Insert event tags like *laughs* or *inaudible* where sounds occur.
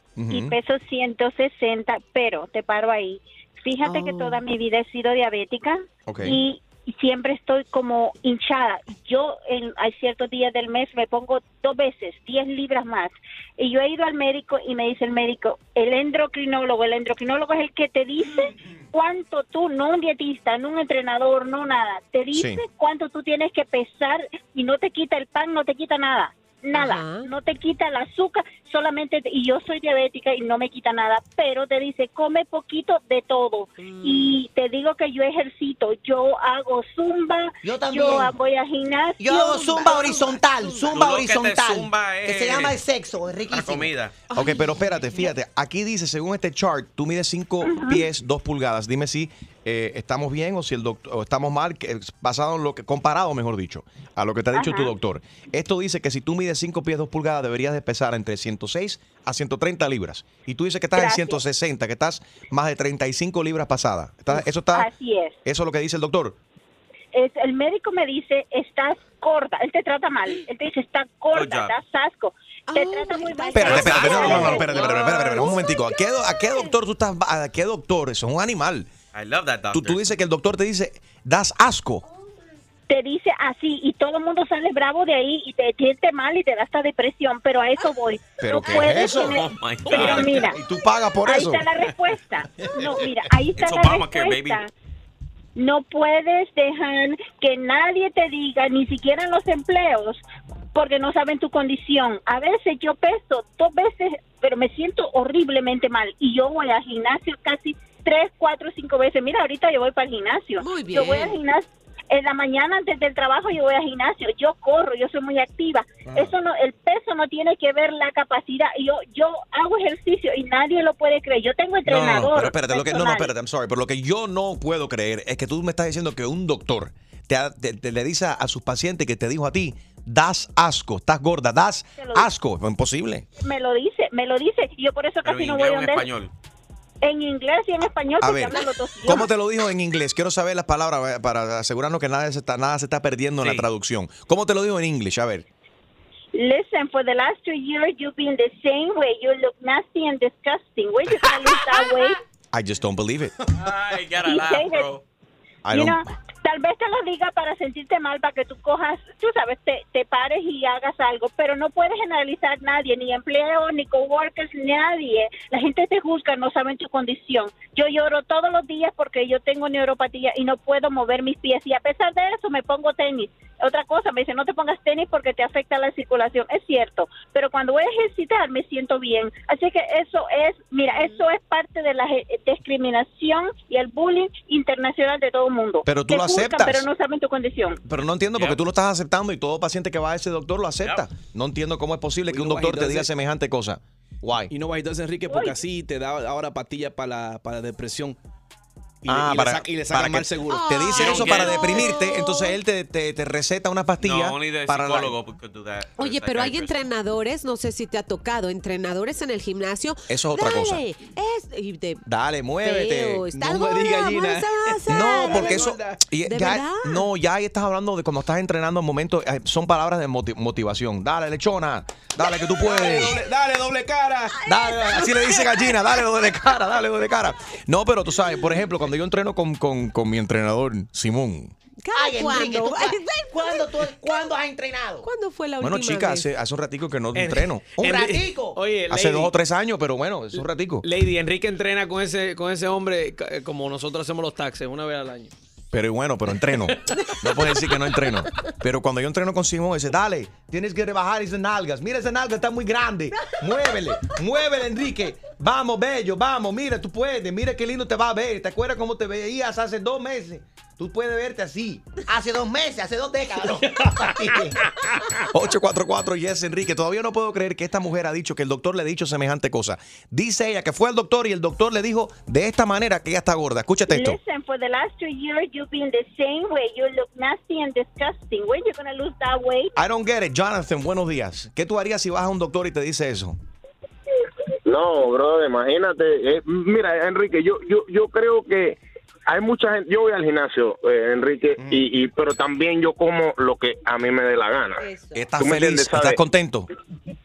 Ujú. y peso 160, pero te paro ahí. Fíjate que toda mi vida he sido diabética Ah. Ok. y siempre estoy como hinchada. Yo en, hay ciertos días del mes me pongo dos veces, 10 libras más. Y yo he ido al médico y me dice el médico, el endocrinólogo, el endocrinólogo es el que te dice cuánto tú, no un dietista, no un entrenador, no nada, te dice Sí. cuánto tú tienes que pesar y no te quita el pan, no te quita nada. Nada, no te quita el azúcar, solamente, te- y yo soy diabética y no me quita nada, pero te dice, come poquito de todo. Y te digo que yo ejercito, yo hago zumba, yo, también. hago- voy a gimnasio. Yo hago zumba horizontal, zumba Tú lo que te horizontal. zumba es- que se llama el sexo, es riquísimo. comida. Ok, pero espérate, fíjate. Aquí dice, según este chart, tú mides 5 pies, 2 pulgadas. Dime si eh, estamos bien o si el doctor o estamos mal, que, es basado en lo que, comparado, mejor dicho, a lo que te ha dicho Ajá. tu doctor. Esto dice que si tú mides 5 pies, 2 pulgadas, deberías de pesar entre 106 a 130 libras. Y tú dices que estás Gracias. en 160, que estás más de 35 libras pasadas. Estás- eso está, Así es. eso es lo que dice el doctor. es, el médico me dice, estás corta, él te trata mal, él te dice, está corta, Oh, ya. estás asco, Ah, te trata muy mal. Espérate, espérate, no, no, no, no, espérate, espérate, espérate, espérate, espérate, un momentico. ¿A qué, do- a qué doctor tú estás? va- ¿A qué doctor? Eso es un animal. I love Tú, that doctor. tú dices que el doctor te dice, das asco. Te dice así y todo el mundo sale bravo de ahí y te siente mal y te da hasta depresión, pero a eso voy. ¿Pero No qué puedes es eso? tener- my God. Pero mira, Oh Y tú pagas por ahí eso. está la respuesta. No, mira, ahí está It's la Obamacare, baby. respuesta. No puedes dejar que nadie te diga, ni siquiera en los empleos, porque no saben tu condición. A veces yo peso dos veces, pero me siento horriblemente mal. Y yo voy al gimnasio casi tres, cuatro, cinco veces. Mira, ahorita yo voy para el gimnasio. Muy bien. Yo voy al gimnasio. En la mañana antes del trabajo yo voy al gimnasio, yo corro, yo soy muy activa. Eso no, el peso no tiene que ver la capacidad. Yo, yo hago ejercicio y nadie lo puede creer. Yo tengo No, no, entrenador. no, pero espérate, lo que, no, no, personal. espérate, I'm sorry, pero lo que yo no puedo creer es que tú me estás diciendo que un doctor te, ha- te- te le dice a, a sus pacientes que te dijo a ti, das asco, estás gorda, das Te lo digo. asco, imposible. Me lo dice, me lo dice. Y yo por eso casi no voy a donde él. En inglés y en español, A ver, porque hablo los dos idiomas. ¿cómo te lo dijo en inglés? Quiero saber las palabras eh, para asegurarnos que nada se está, nada se está perdiendo en la traducción. ¿Cómo te lo dijo en inglés? A ver. Listen, for the last two years you've been the same way. You look nasty and disgusting. Where you gonna lose *laughs* that weight? I just don't believe it. Ay, gotta You laugh, say that- bro. I you don't- know, tal vez te lo diga para sentirte mal, para que tú cojas, tú sabes, te, te pares y hagas algo, pero no puedes generalizar nadie, ni empleo, ni coworkers, nadie. La gente te juzga, no saben tu condición. Yo lloro todos los días porque yo tengo neuropatía y no puedo mover mis pies y a pesar de eso me pongo tenis. Otra cosa, me dicen, no te pongas tenis porque te afecta la circulación. Es cierto, pero cuando voy a ejercitar me siento bien. Así que eso es, mira, eso es parte de la je- discriminación y el bullying internacional de todo el mundo. Pero tú Te lo juzgan, aceptas. Pero no saben tu condición. Pero no entiendo porque tú lo estás aceptando y todo paciente que va a ese doctor lo acepta. No entiendo cómo es posible que un know why doctor he te does diga it. semejante cosa. Why? Y no vas Enrique, porque así te da ahora patilla para la, para la depresión. Y, le- Ah, y le, para- saca- y le saca para mal que- seguro. Te dice eso para deprimirte, entonces él te, te- te receta una pastilla No, only the para la- psicólogo could do that. Oye, The pero hay psychiatrist. entrenadores, no sé si te ha tocado, entrenadores en el gimnasio. Eso es otra Dale, cosa. Es, y de- Dale, muévete. Feo, estás No me diga, gorda, Gina. muévete, No, dale, porque eso gorda. y- ¿De verdad? ya, no, ya ahí estás hablando de cuando estás entrenando en momentos eh, son palabras de moti- motivación. Dale, lechona. Dale que tú Dale, puedes. doble, dale, doble cara. Dale, así le dice gallina, dale doble cara, dale doble cara. No, pero tú sabes, por ejemplo, cuando yo entreno con, con- con mi entrenador, Simón. Ay, Enrique, *laughs* ¿Cuándo? ¿tú, ¿cuándo, tú, ¿cuándo has entrenado? ¿Cuándo fue la Bueno, última chica, vez? hace, hace un ratico que no entreno. Un En- ratico. Oye, Hace lady, dos o tres años, pero bueno, es un ratico. Lady, Enrique entrena con ese, con ese hombre ca- eh, como nosotros hacemos los taxes, una vez al año. Pero bueno, pero entreno. No puedes decir que no entreno. Pero cuando yo entreno con Simón, dice, dale, tienes que rebajar esas nalgas. Mira, esa nalga está muy grande. Muévele, muévele, Enrique. Vamos, bello, vamos. Mira, tú puedes. Mira qué lindo te va a ver. ¿Te acuerdas cómo te veías hace dos meses? Tú puedes verte así. Hace dos meses, hace dos décadas. ¿no? *laughs* 844 Yes Enrique. Todavía no puedo creer que esta mujer ha dicho que el doctor le ha dicho semejante cosa. Dice ella que fue al doctor y el doctor le dijo de esta manera que ella está gorda. Escúchate esto. Listen, for the last two years, you've been the same way. You look nasty and disgusting. When you're going to lose that weight? I don't get it, Jonathan. Buenos días. ¿Qué tú harías si vas a un doctor y te dice eso? No, brother, imagínate. Eh, mira, Enrique, yo, yo, yo creo que hay mucha gente. Yo voy al gimnasio, eh, Enrique, Mm. y, y- pero también yo como lo que a mí me dé la gana. ¿Estás ¿Tú me feliz? entiendes, ¿Estás sabes? contento?